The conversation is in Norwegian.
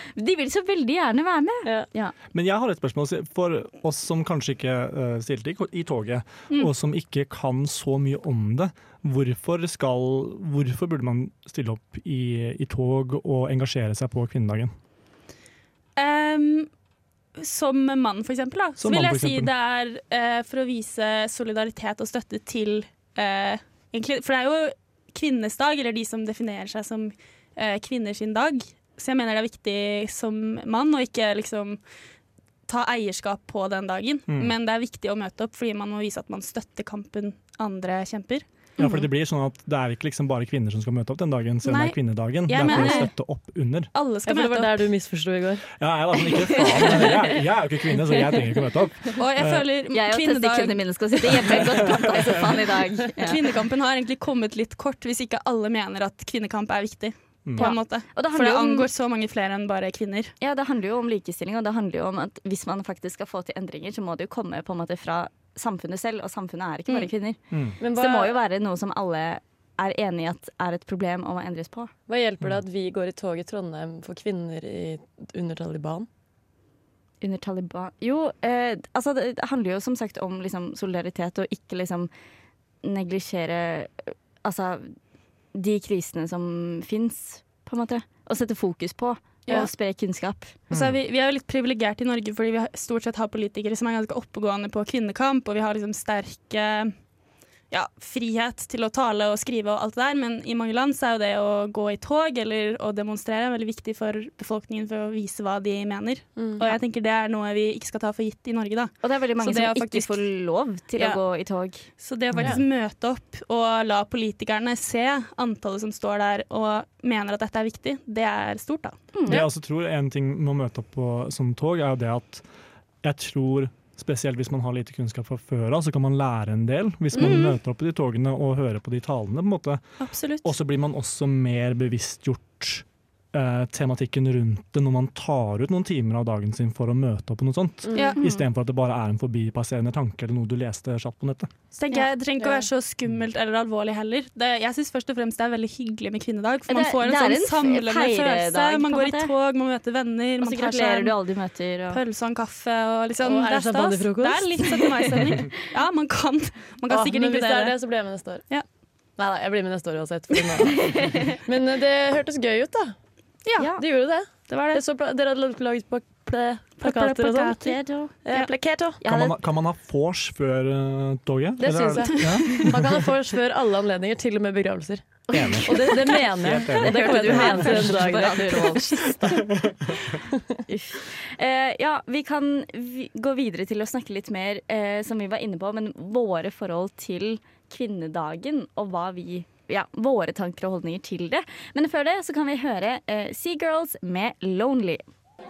De vil så veldig gjerne være med. Ja. Men jeg har et spørsmål for oss som kanskje ikke uh, stilte i, toget, toget, og som ikke kan så mye om det. Hvorfor, skal, hvorfor burde man stille opp i, i tog og engasjere seg på kvinnedagen? Ehm, som mann, for eksempel, da, så Som vil jeg si det er eh, for å vise solidaritet og støtte til eh, egentlig, For det er jo kvinnenes dag, eller de som definerer seg som eh, kvinner sin dag. Så jeg mener det er viktig som mann å ikke liksom ta eierskap på den dagen. Mm. Men det er viktig å møte opp fordi man må vise at man støtter kampen andre kjemper. Ja, for det blir sånn at det er ikke liksom bare kvinner som skal møte opp den dagen, selv om det er kvinnedagen. Jeg det er for å støtte opp under. Alle Ja, møte opp. det var der du misforsto i går. Ja, jeg, sånn, ikke faen, jeg, er- jeg er jo ikke kvinne, så jeg trenger ikke å møte opp. Og jeg føler føler Jeg og kvinnedag testiklene mine skal sitte hjemme godt planta i sofaen i dag. Ja. Kvinnekampen har egentlig kommet litt kort hvis ikke alle mener at kvinnekamp er viktig. Mm. På en måte. Og det For det angår så mange flere enn bare kvinner. ja, det handler jo om likestilling, og det handler jo om at hvis man faktisk skal få til endringer, så må det jo komme på en måte fra samfunnet selv, og samfunnet er ikke bare Mm. kvinner. Mm. Men Så det må jo være noe som alle er enig i at er et problem og må endres på. hva hjelper det at vi går i tog i Trondheim for kvinner i, under Taliban? under Taliban Jo, eh, altså det, det handler jo som sagt om liksom, solidaritet og ikke liksom neglisjere altså de krisene som fins, på en måte. Og sette fokus på. Ja. Og spre kunnskap. Så er vi, vi er jo litt privilegerte i Norge fordi vi stort sett har politikere som er ganske oppegående på kvinnekamp, og vi har liksom sterke ja, frihet til å tale og skrive og alt det der, men i mange land så er jo det å gå i tog eller å demonstrere veldig viktig for befolkningen for å vise hva de mener. Mm. Og jeg tenker det er noe vi ikke skal ta for gitt i Norge, da. Og det er veldig mange som faktisk, ikke får lov til Ja. å gå i tog. Så det å faktisk møte opp og la politikerne se antallet som står der og mener at dette er viktig, det er stort, da. Det jeg også tror en ting med å møte opp på som tog, er jo det at jeg tror Spesielt hvis man har lite kunnskap fra før av, så kan man lære en del. Hvis man møter opp på de togene og hører på de talene. på en måte. Absolutt. Og så blir man også mer bevisstgjort eh, tematikken rundt det når man tar ut noen timer av dagen sin for å møte opp på noe sånt. Ja. Istedenfor at det bare er en forbipasserende tanke eller noe du leste kjapt på nettet. Så tenker jeg, Det trenger ikke å være så skummelt eller alvorlig heller. Det, jeg syns først og fremst det er veldig hyggelig med kvinnedag. For Det- man får en sånn en samlende følelse. Man går i tog, man møter venner, Og man tar seg du en. Og... pølse og en kaffe. Og liksom, Og er det det, er stas. det er litt 17. mai-stemning. Ja, man kan, man kan Åh, sikkert inkludere. hvis det er det, så blir jeg med neste år. Ja. Nei, nei, jeg blir med neste år uansett. Men eh, det hørtes gøy ut, da. Ja, Det gjorde det. det var det. så pla dere hadde laget på pla plakater og sånn. Plakater. Kan man, kan man ha vors før uh, toget? Det syns jeg. Ja, Man kan ha vors før alle anledninger, til og med begravelser. enig. Og det, det mener jeg. Og det kommer jeg til å mene til den dagen. Eh, ja, vi kan vi gå videre til å snakke litt mer, uh, som vi var inne på, men våre forhold til kvinnedagen og hva vi ja, våre tanker og holdninger til det. Men før det så kan vi høre uh, Seagirls med 'Lonely'.